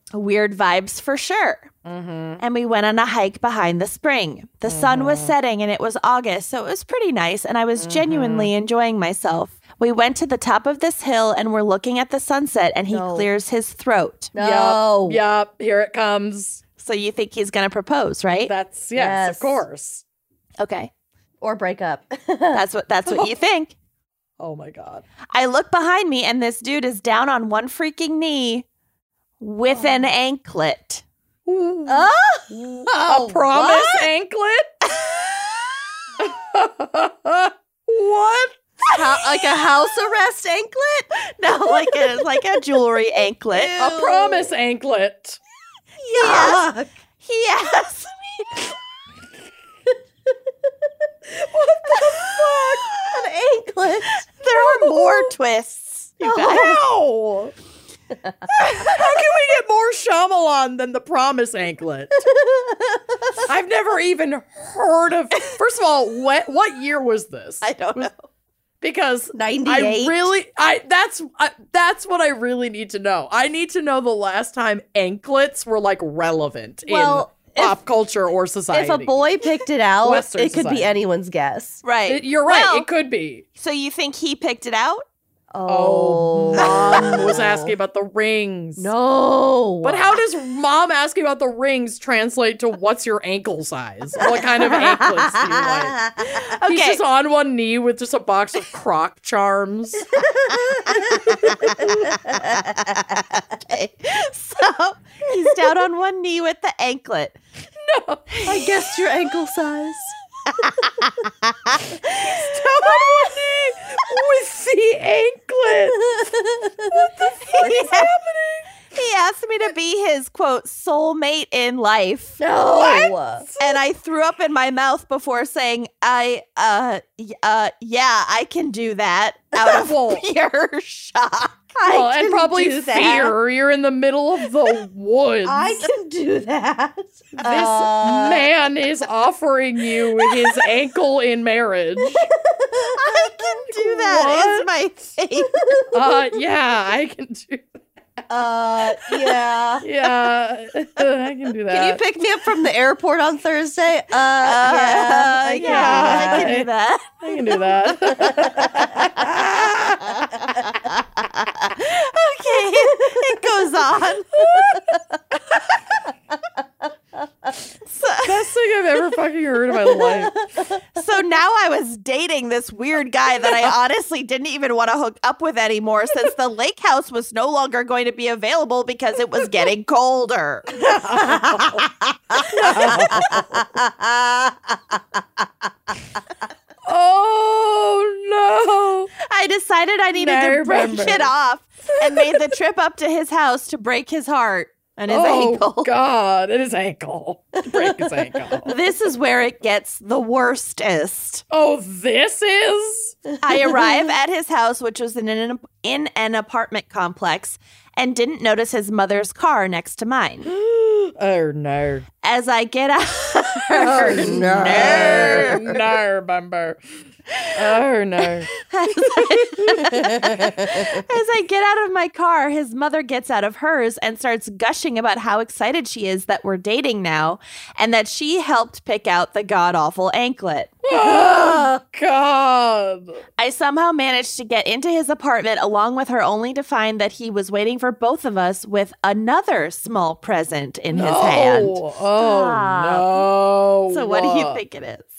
Weird vibes for sure. And we went on a hike behind the spring. The sun was setting and it was August, so it was pretty nice, and I was genuinely enjoying myself. We went to the top of this hill and we're looking at the sunset, and he clears his throat. No. Yep, yep. Here it comes. So you think he's going to propose, right? That's yes, Yes. of course. okay. Or break up. That's what that's what you think. Oh my god. I look behind me and this dude is down on one freaking knee with an Oh. anklet. Oh, a promise anklet. what? Ho- like a house arrest anklet? No, like a like a jewelry anklet. A promise anklet. Yes. He asked me. An anklet. There are more twists. You guys. How? How can we get more Shyamalan than the promise anklet? I've never even heard of. First of all, what what year was this? I don't know. Because I 98. really, I that's I, that's what I really need to know. I need to know the last time anklets were like relevant Well, in if- pop culture or society. If a boy picked it out, Western it could society. be anyone's guess. Right. It- Uh, you're right. Well, it could be. so you think he picked it out? Oh, mom was asking about the rings. No. But how does mom asking about the rings translate to what's your ankle size? What kind of anklets do you like? Okay. He's just on one knee with just a box of croc charms. so he's down on one knee with the anklet. I guessed your ankle size. with the anklet. he asked- He asked me to be his quote soulmate in life. No. and I threw up in my mouth before saying, "I, uh, y- uh, yeah, I can do that." Out of Well, pure shock. well, I and can probably do that. fear. You're in the middle of the woods. I Uh. can do that. this man is offering you his ankle in marriage. I can do that. It's my thing. Uh, yeah, I can do. Uh, yeah. Yeah, I can do that. Can you pick me up from the airport on Thursday? Uh, yeah, I can do yeah. that. I can do that. I can do that. Okay, it goes on. Best thing I've ever fucking heard in my life. So now I was dating this weird guy that I honestly didn't even want to hook up with anymore since the lake house was no longer going to be available because it was getting colder. Oh no! I decided I needed Now I to break remember. it off and made the trip up to his house to break his heart and his oh ankle. god, it is ankle. Break his ankle. This is where it gets the worstest. Oh, this is. I arrive at his house, which was in an, in an apartment complex, and didn't notice his mother's car next to mine. Oh no! As I get out, Oh, er, No, no, bumper. Oh no! As I get out of my car, his mother gets out of hers and starts gushing about how excited she is that we're dating now and that she helped pick out the god awful anklet. Oh god! I somehow managed to get into his apartment along with her, only to find that he was waiting for both of us with another small present in his hand. Oh, oh no! So, what do you Uh, think it is?